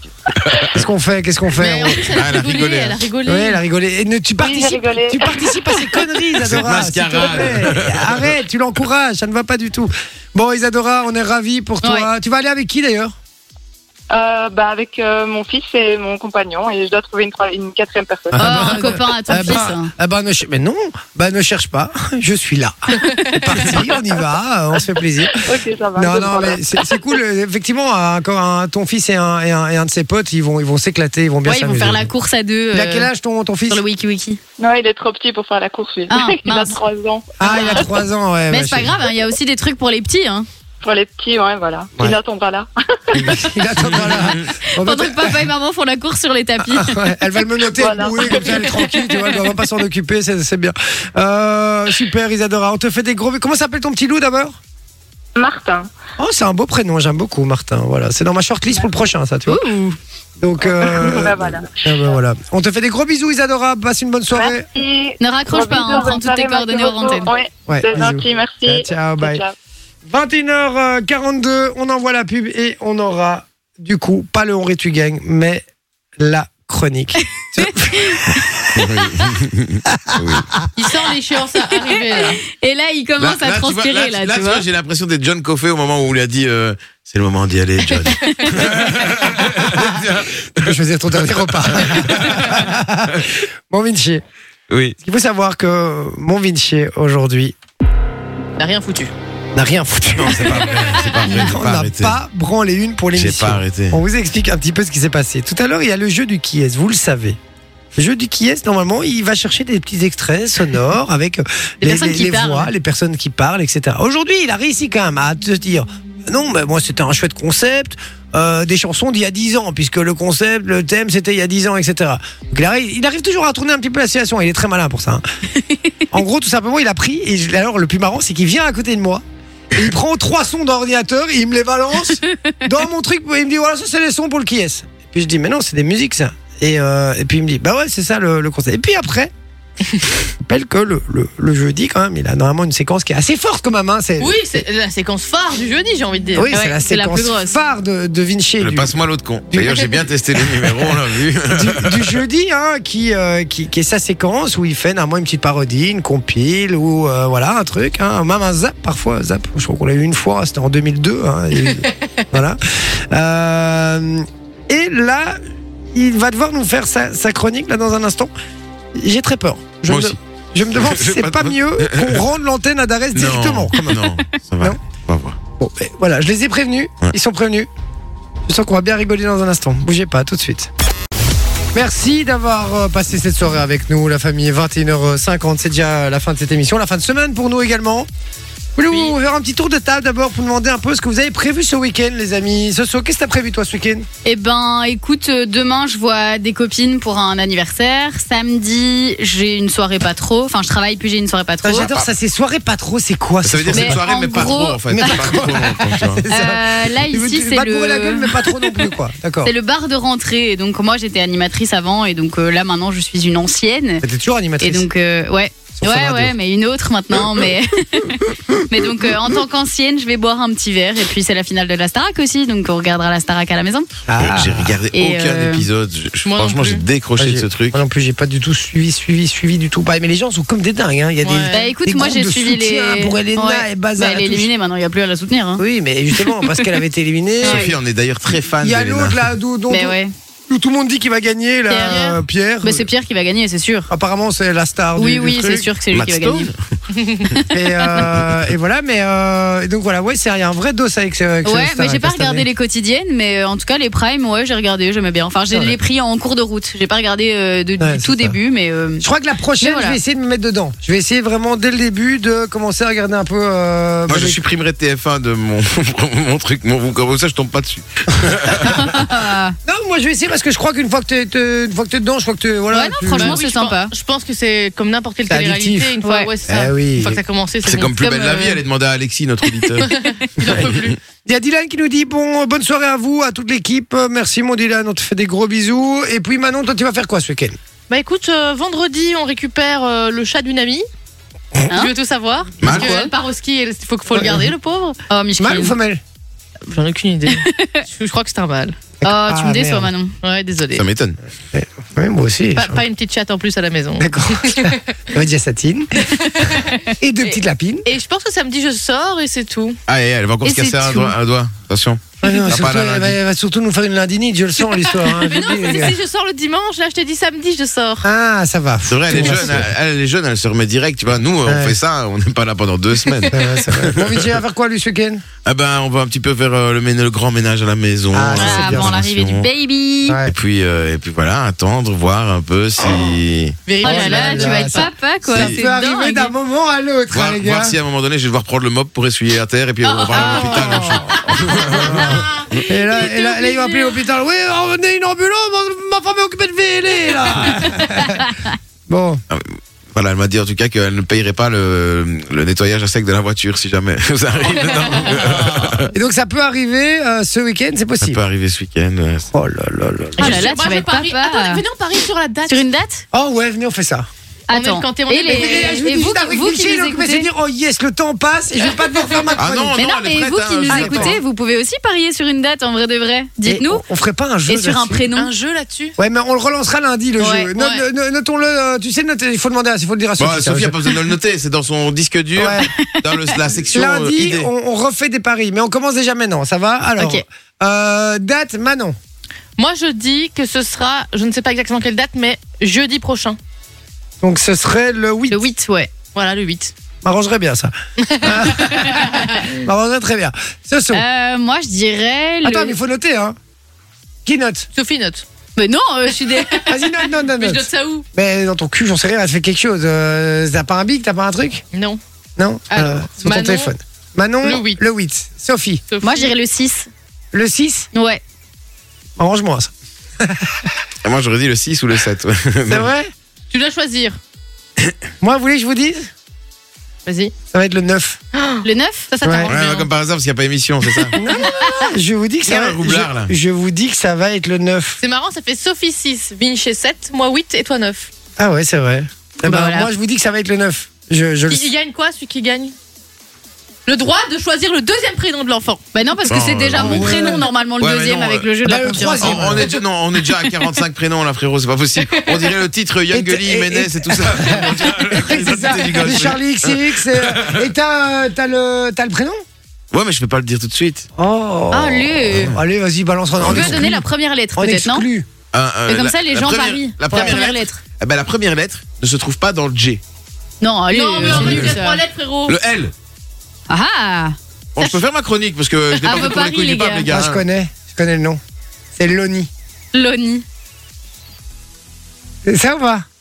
Qu'est-ce qu'on fait Qu'est-ce qu'on fait Mais en plus, elle a Ah, elle a rigolé, rigolé, elle a hein. rigolé. Ouais, elle a rigolé. Et ne, tu, j'ai participes, rigolé. tu participes à ces conneries, Isadora. Cette s'il te mascarade. plaît. Arrête, tu l'encourages, ça ne va pas du tout. Bon, Isadora, on est ravis pour toi. Tu vas aller avec qui d'ailleurs Euh, bah, avec euh, mon fils et mon compagnon, et je dois trouver une, troi- une quatrième personne. Oh, Ah un bah, copain à ton Ah fils. bah, hein. ah bah, ne ch- mais non, bah ne cherche pas, je suis là. C'est parti, on y va, on se fait plaisir. Ok, ça Non, va. Bah, je non, prends mais c'est c'est cool. euh, Effectivement, un- quand un- ton fils et un, et un- et un de ses potes, ils vont ils vont s'éclater, ils vont bien Ouais, ils vont s'amuser. faire la course à deux. Il a euh, quel âge ton, ton fils Sur le wiki wiki. la- Non, il est trop petit pour faire la course, lui. Ah, il a mince. 3 ans. Ah, il a 3 ans, ouais. Mais bah, c'est pas je- grave, hein, il y a aussi des trucs pour les petits. Hein. Pour les petits, ouais, voilà. Ouais. Il attendra là. Il attendra là. bah, On va Ah. Pendant que papa et maman font la course sur les tapis. Ouais, elle va le menotter, Voilà. le mouiller, comme ça elle est tranquille, tu vois, elle va pas s'en occuper, c'est c'est bien. Euh, super Isadora, on te fait des gros... Comment s'appelle ton petit loup d'abord Martin. Oh, c'est un beau prénom, j'aime beaucoup Martin, voilà. C'est dans ma shortlist pour le prochain, ça, tu vois. Donc, euh, Bah, voilà. eh ben, voilà. On te fait des gros bisous Isadora, passe une bonne soirée. Merci. Ne raccroche pas, hein, on prend toutes tes coordonnées aux antennes. Ouais, Ouais, c'est Eh, bisous. gentil, merci. Ouais, ciao, bye. Ciao. 21h42, on envoie la pub et on aura, du coup, pas le Henri tu gagnes, mais la chronique. Il sent l'échéance à arriver. Là. Et là, il commence à tu vois, transpirer, là, tu vois. j'ai l'impression d'être John Coffey au moment où on lui a dit euh, c'est le moment d'y aller, John. je faisais ton dernier repas. bon Vinci. oui. Il faut savoir que mon Vinci, aujourd'hui, T'as rien foutu. n'a rien foutu. Non, c'est pas vrai, c'est pas vrai. j'ai On pas n'a arrêté. pas branlé une pour J'ai l'émission. pas arrêté. On vous explique un petit peu ce qui s'est passé. Tout à l'heure, il y a le jeu du qui est, vous le savez. Le jeu du qui est, normalement, il va chercher des petits extraits sonores avec euh, les, personnes les- qui les parlent. voix, les personnes qui parlent, etc. Aujourd'hui, il a réussi quand même à te dire non, mais moi, c'était un chouette concept. euh, des chansons d'il y a 10 ans, puisque le concept, le thème, c'était il y a 10 ans, etc. Donc il arrive, il arrive toujours à tourner un petit peu la situation, il est très malin pour ça. hein. en gros, tout simplement, il a pris, et je- alors le plus marrant, c'est qu'il vient à côté de moi, et il prend trois sons d'ordinateur, et il me les balance dans mon truc, il me dit voilà, ça c'est les sons pour le qui est. Puis je dis mais non, c'est des musiques ça. Et, euh, et puis il me dit bah ouais, c'est ça le, le concept. Et puis après, je rappelle que le, le- le jeudi quand même, il a normalement une séquence qui est assez forte quand même. Hein, c'est, Oui, c'est la séquence phare du jeudi, j'ai envie de dire. Oui, c'est Ouais, la plus séquence grosse. phare de, de Vinci. Le du- passe-moi l'autre con. D'ailleurs, j'ai bien testé les numéros, on l'a vu. du, du jeudi, hein, qui, euh, qui, qui est sa séquence où il fait normalement une petite parodie, une compile ou euh, voilà un truc, hein, même un zap parfois. Zap, je crois qu'on l'a eu une fois, c'était en 2002. hein, et- voilà. Euh, et là, il va devoir nous faire sa, sa chronique là dans un instant. J'ai très peur. Je Moi me, aussi. je me demande si J'ai c'est pas pas, de peur. mieux qu'on rende l'antenne à Darès directement. Non, non, ça va. Non. On va voir. Bon, ben, voilà, je les ai prévenus. Ouais. Ils sont prévenus. Je sens qu'on va bien rigoler dans un instant. Bougez pas, tout de suite. Merci d'avoir euh, passé cette soirée avec nous, la famille. 21h50, c'est déjà la fin de cette émission, la fin de semaine pour nous également. Voulez-vous faire un petit tour de table d'abord pour demander un peu ce que vous avez prévu ce week-end, les amis Soso, qu'est-ce que t'as prévu toi ce week-end Eh ben, écoute, euh, demain, je vois des copines pour un anniversaire. Samedi, j'ai une soirée pas trop. Enfin, je travaille, puis j'ai une soirée pas trop. Ah, J'adore ça, c'est soirée pas trop, c'est quoi Ça veut dire Mais cette soirée, en mais pas gros- trop, en fait. Mais Pas pas trop longtemps, tu vois. Euh, là, Tu veux- ici, tu veux c'est pas te bourrer la gueule, le... mais pas trop non plus, quoi. D'accord. C'est le bar de rentrée. Et donc, moi, j'étais animatrice avant. Et donc, euh, là, maintenant, je suis une ancienne. T'es toujours animatrice. Et donc, euh, ouais. sur Fun Ouais, Radio. ouais, mais une autre maintenant. mais mais donc, euh, en tant qu'ancienne, je vais boire un petit verre. Et puis, c'est la finale de la Starac aussi. Donc, on regardera la Starac à la maison. Ah. J'ai regardé Et aucun euh, épisode. Je- je- moi non franchement, plus. j'ai décroché Moi, de ce j'ai- truc. Moi non plus, j'ai pas du tout suivi, suivi, suivi du tout. Bah, mais les gens sont comme des dingues. Hein. Il y a Ouais. des, Bah, écoute, des moi, groupes j'ai de suivi soutien les. pour Elena Ouais. et Bazar. Bah, elle est et tout. éliminée maintenant. Il n'y a plus à la soutenir. hein. Oui, mais justement, parce qu'elle avait été éliminée. Sophie, on est d'ailleurs très fan. Il y a d'Elena. l'autre là, dont, dont- Mais Bah, ouais. où tout le monde dit qu'il va gagner, là, Pierre. euh, Pierre. Mais c'est Pierre qui va gagner, c'est sûr. Apparemment, c'est la star du- Oui, du oui, truc. c'est sûr que c'est lui Matt qui va Stone gagner. Et, euh, et voilà, mais euh, et donc voilà, ouais, c'est il y a un vrai dos avec, ce- avec ce Ouais, Star mais j'ai avec pas cette année. regardé les quotidiennes, mais euh, en tout cas les primes, ouais, j'ai regardé, j'aimais bien. Enfin, j'ai Ouais. les pris en cours de route. J'ai pas regardé euh, de- Ouais, du c'est tout ça. début, mais euh, Je crois que la prochaine, Mais voilà. je vais essayer de me mettre dedans. Je vais essayer vraiment dès le début de commencer à regarder un peu. euh, Moi, je les- supprimerai TF1 de mon, mon truc, mon comme ça, je tombe pas dessus. Non, moi je vais essayer parce que je crois qu'une fois que t'es- t'es une fois que t'es dedans, je crois que tu voilà. Ouais, non, tu- franchement, Bah oui, c'est je pense- sympa. Je pense que c'est comme n'importe quelle C'est télé-réalité. addictif. Une fois, Ouais. ouais, c'est ça. Eh oui. Une fois que ça a commencé, c'est C'est bon. comme plus Comme, belle la euh, vie, allez demander à Alexis, notre auditeur. Il en peut plus. Il y a Dylan qui nous dit bon, euh, bonne soirée à vous, à toute l'équipe. Euh, Merci mon Dylan, on te fait des gros bisous. Et puis Manon, toi tu vas faire quoi ce week-end Bah écoute, euh, vendredi, on récupère euh, le chat d'une amie. Eh. Hein tu veux tout savoir Mal, Parce que quoi. elle part au ski, il faut, faut le garder, le pauvre. oh Michel. Mâle ou femelle J'en ai aucune idée. je, je crois que c'est un mal. Oh, tu Ah, me merde. déçois, Manon. Ouais, désolé. Ça m'étonne. Ouais, moi aussi. Pas, pas une petite chatte en plus à la maison. D'accord. Nadia Satine. Et deux petites lapines. Et je pense que samedi je sors et c'est tout. Allez, Ah, elle va encore Et se casser c'est un tout. doigt, un doigt. Attention. Ah non, Ah, pas surtout, la elle va- lundi. elle va surtout nous faire une lindinite, je le sens l'histoire. hein, je Mais vous non, le dis, les mais gars. si je sors le dimanche, là je te dis samedi je sors. Ah, ça va. C'est vrai, elle est Tout va jeune, hein. bien. elle, elle est jeune, elle se remet direct, tu vois. Nous, on Ouais. fait ça, on n'est pas là pendant deux semaines. Ça va, ça va. Bon, Vijay, à faire quoi lui ce week-end ah ben, on va un petit peu faire euh, le, mén- le grand ménage à la maison. hein, Ah, ça, c'est Voilà, bien, avant l'arrivée du baby. Ouais. Et puis, euh, et puis voilà, attendre, voir un peu si. Oh là là, Ouais, tu Ah, là, vas être ça- papa, quoi. Ça C'est peut arriver dingue. d'un moment à l'autre, hein, Voir, les voir gars. si à un moment donné, je vais devoir prendre le mop pour essuyer la terre et Oh, puis euh, on va Ah. voir l'hôpital. hein, je suis- Et là, et là, là, ils vont appeler l'hôpital. Oui, revenez une ambulance, ma ma femme est occupée de véler, là. bon, Voilà, elle m'a dit en tout cas qu'elle ne payerait pas le, le nettoyage à sec de la voiture si jamais ça Oh, arrive. Non, et donc ça peut arriver euh, ce week-end, c'est Euh. ça possible. peut arriver ce week-end. euh, c'est- Oh là là là. Oh Je là suis- là, tu moi, je vas être parie- papa. Attendez, venez, on parie sur la date. Sur une date Oh ouais, venez, on fait ça. Attends. est quand t'es- on et est les- bébé, Et je vous et dis vous, juste avec vous qui Michel, nous donc, mais c'est écoutez. dire, oh yes, le temps passe et je vais pas devoir faire ma Ah chronique. non, Mais non, elle est mais prête, vous hein, qui nous elle est écoutez, vous pouvez aussi parier sur une date en vrai de vrai. Et Dites-nous. on- On ferait pas un jeu. Et sur un là-dessus prénom. Un jeu là-dessus Ouais, mais on le relancera lundi, le Ouais, jeu. Note- ouais. no- Notons-le, euh, tu sais, noter- il faut demander, à- il faut le dire à Bon, Sophie. ça, Bah, Sophie je- a pas besoin de le noter, c'est dans son disque dur, Ouais. dans le- la section euh, Lundi, idées. on, on refait des paris, mais on commence déjà maintenant, ça va Alors, Ok. euh, date, Manon. Moi je dis que ce sera, je ne sais pas exactement quelle date, mais jeudi prochain. Donc ce serait le 8. Le 8, ouais. Voilà, le 8. M'arrangerait bien ça. M'arrangerait très bien. Ce sont. Ah, Euh, moi, je dirais. le- Attends, mais il faut noter, hein. Qui note Sophie note. Mais non, euh, je suis des. Vas-y, note, note, note. Mais je note note. ça où Mais dans ton cul, j'en sais rien, elle fait quelque chose. Euh, t'as pas un bic, t'as pas un truc Non. Non Euh, Alors, Sur ton Manon, téléphone. Manon, le huit. Le 8. Sophie, Sophie. moi, je dirais le 6. le 6. Ouais. Arrange-moi ça. Et Moi, j'aurais dit le 6 ou le 7. ouais. C'est vrai Tu dois choisir. Moi, vous voulez que je vous dise Vas-y. Ça va être le 9. Le 9 Ah. Ça, ça Ouais. t'arrange Ouais, bien. ouais, comme par hasard, parce qu'il n'y a pas émission, c'est ça Je vous dis que Il y ça a va un roublard, là. je, je vous dis que ça va être le 9. C'est marrant, ça fait Sophie 6, Vinci 7, moi 8 et toi 9. Ah ouais, c'est vrai. Eh Bah ben, voilà. Moi, je vous dis que ça va être le 9. Je, je le Qui, il gagne quoi, celui qui gagne Le droit de choisir le deuxième prénom de l'enfant. Bah non, parce que Oh, c'est déjà ouais. mon prénom, normalement, le Ouais, mais deuxième, non, avec euh, le jeu de bah, la le confiance. on, troisième. on est déjà, non, on est déjà à 45 prénoms, là, frérot, c'est pas possible. On dirait le titre Young Et- Gully, et- Jiménez et tout ça. C'est ça, L'identité du gosse. c'est Charlie XX. euh, Et t'as euh, t'as le, t'as le prénom Ouais, mais je peux pas le dire tout de suite. Oh. Allez. Allez, vas-y, balance. On, Ah, On on peut exclut. donner la première lettre, On peut-être, non exclut. Euh, euh, Mais comme Oh, la- ça, les la gens première- parient. La première, lettre, eh ben, la première lettre ne se trouve pas dans le J. Non, allez. non, mais euh, en c'est fait, il nul, y a ça. trois lettres, frérot. Le L. Ah ah Bon, je peux faire ma chronique parce que je l'ai Ah, pas bah, fait pour les Paris, couilles les du pape, gars. les gars. Moi, Ah, je hein. connais. Je connais le nom. C'est Lonnie. Lonnie. C'est ça ou pas